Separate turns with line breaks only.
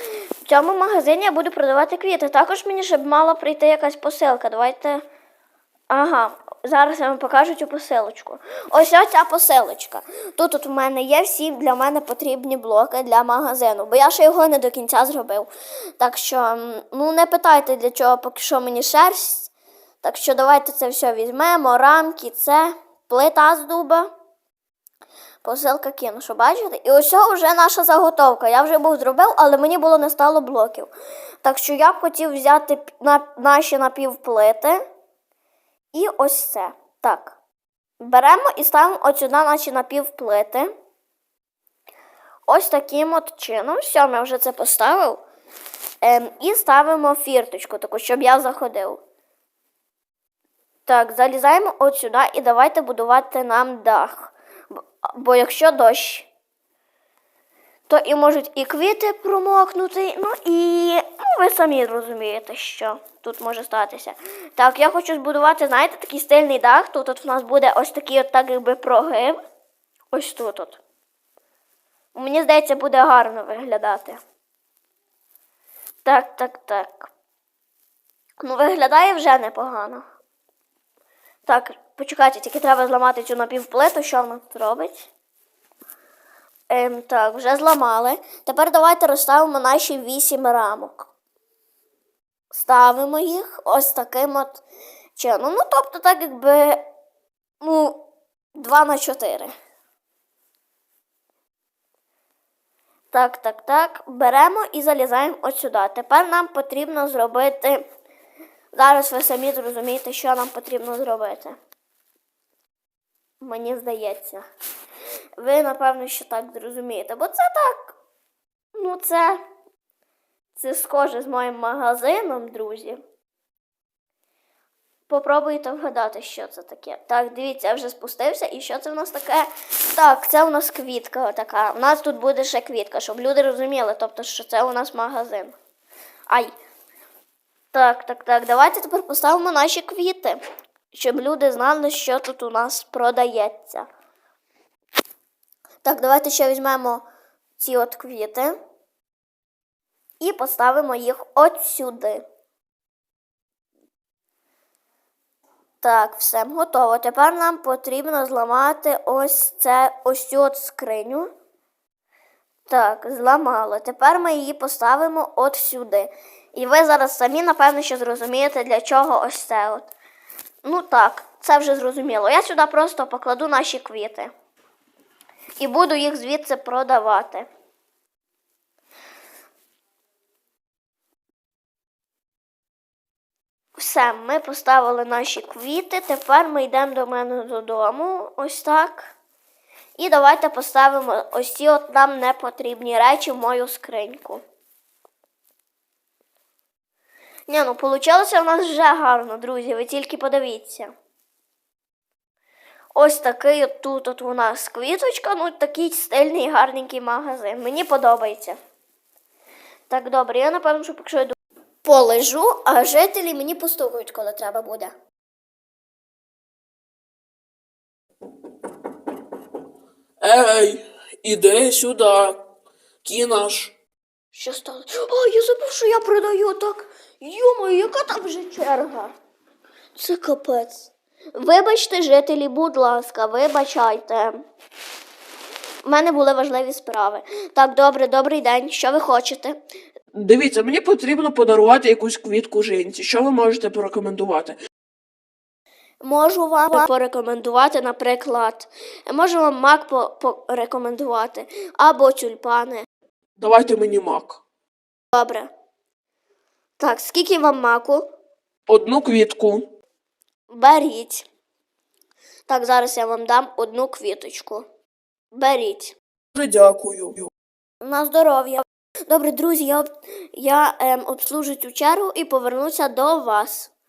В цьому магазині я буду продавати квіти. Також мені ще б мала прийти якась посилка. Давайте. Ага, зараз я вам покажу цю посилочку. Ось оця посилочка. Тут от у мене є всі для мене потрібні блоки для магазину, бо я ще його не до кінця зробив. Так що, ну не питайте, для чого поки що мені шерсть. Так що давайте це все візьмемо. Рамки, це плита з дуба. Посилка кину, що бачите? І ось вже наша заготовка. Я вже був зробив, але мені було не стало блоків. Так що я б хотів взяти на, наші напівплити. І ось це. Так. Беремо і ставимо от сюди наші напівплити. Ось таким от чином. Все, я вже це поставив. Ем, і ставимо фірточку, таку, щоб я заходив. Так, залізаємо от сюди і давайте будувати нам дах. Бо, якщо дощ, то і можуть і квіти промокнути, ну і ну, ви самі розумієте, що тут може статися. Так, я хочу збудувати, знаєте, такий стильний дах. Тут от в нас буде ось такий от так якби прогиб. Ось тут от. Мені здається, буде гарно виглядати. Так, так, так. Ну, виглядає вже непогано. Так, почекайте, тільки треба зламати цю напівплиту, що вона тут робить. Ем, так, вже зламали. Тепер давайте розставимо наші вісім рамок. Ставимо їх ось таким от чином. Ну, тобто, так якби, ну, 2 на 4. Так, так, так. Беремо і залізаємо от сюди. Тепер нам потрібно зробити. Зараз ви самі зрозумієте, що нам потрібно зробити. Мені здається. Ви, напевно, що так зрозумієте. Бо це так. Ну, це. Це схоже з моїм магазином, друзі. Попробуйте вгадати, що це таке. Так, дивіться, я вже спустився. І що це в нас таке? Так, це у нас квітка така. У нас тут буде ще квітка, щоб люди розуміли, тобто, що це у нас магазин. Ай. Так, так, так. Давайте тепер поставимо наші квіти, щоб люди знали, що тут у нас продається. Так, давайте ще візьмемо ці от квіти і поставимо їх от сюди. Так, все готово. Тепер нам потрібно зламати ось це ось цю от скриню. Так, зламали. Тепер ми її поставимо от сюди. І ви зараз самі, напевно, що зрозумієте, для чого ось це от. Ну так, це вже зрозуміло. Я сюди просто покладу наші квіти. І буду їх звідси продавати. Все, ми поставили наші квіти. Тепер ми йдемо до мене додому. Ось так. І давайте поставимо ось ці от нам непотрібні речі в мою скриньку. Ні, ну вийшло в нас вже гарно, друзі, ви тільки подивіться. Ось такий от тут от у нас квіточка, ну такий стильний гарненький магазин. Мені подобається. Так, добре, я напевно, що поки що йду полежу, а жителі мені постукають, коли треба буде.
Ей, іди сюди, кінаш.
Що стало? О, я забув, що я продаю так. Йомаю, яка там вже черга? Це капець. Вибачте, жителі, будь ласка, вибачайте. У мене були важливі справи. Так, добре, добрий день. Що ви хочете?
Дивіться, мені потрібно подарувати якусь квітку жінці. Що ви можете порекомендувати?
Можу вам порекомендувати, наприклад. Можу вам мак порекомендувати або тюльпани.
Давайте мені мак.
Добре. Так, скільки вам маку?
Одну квітку.
Беріть. Так, зараз я вам дам одну квіточку. Беріть.
Дуже дякую.
На здоров'я. Добре, друзі, я, я ем, обслужу цю чергу і повернуся до вас.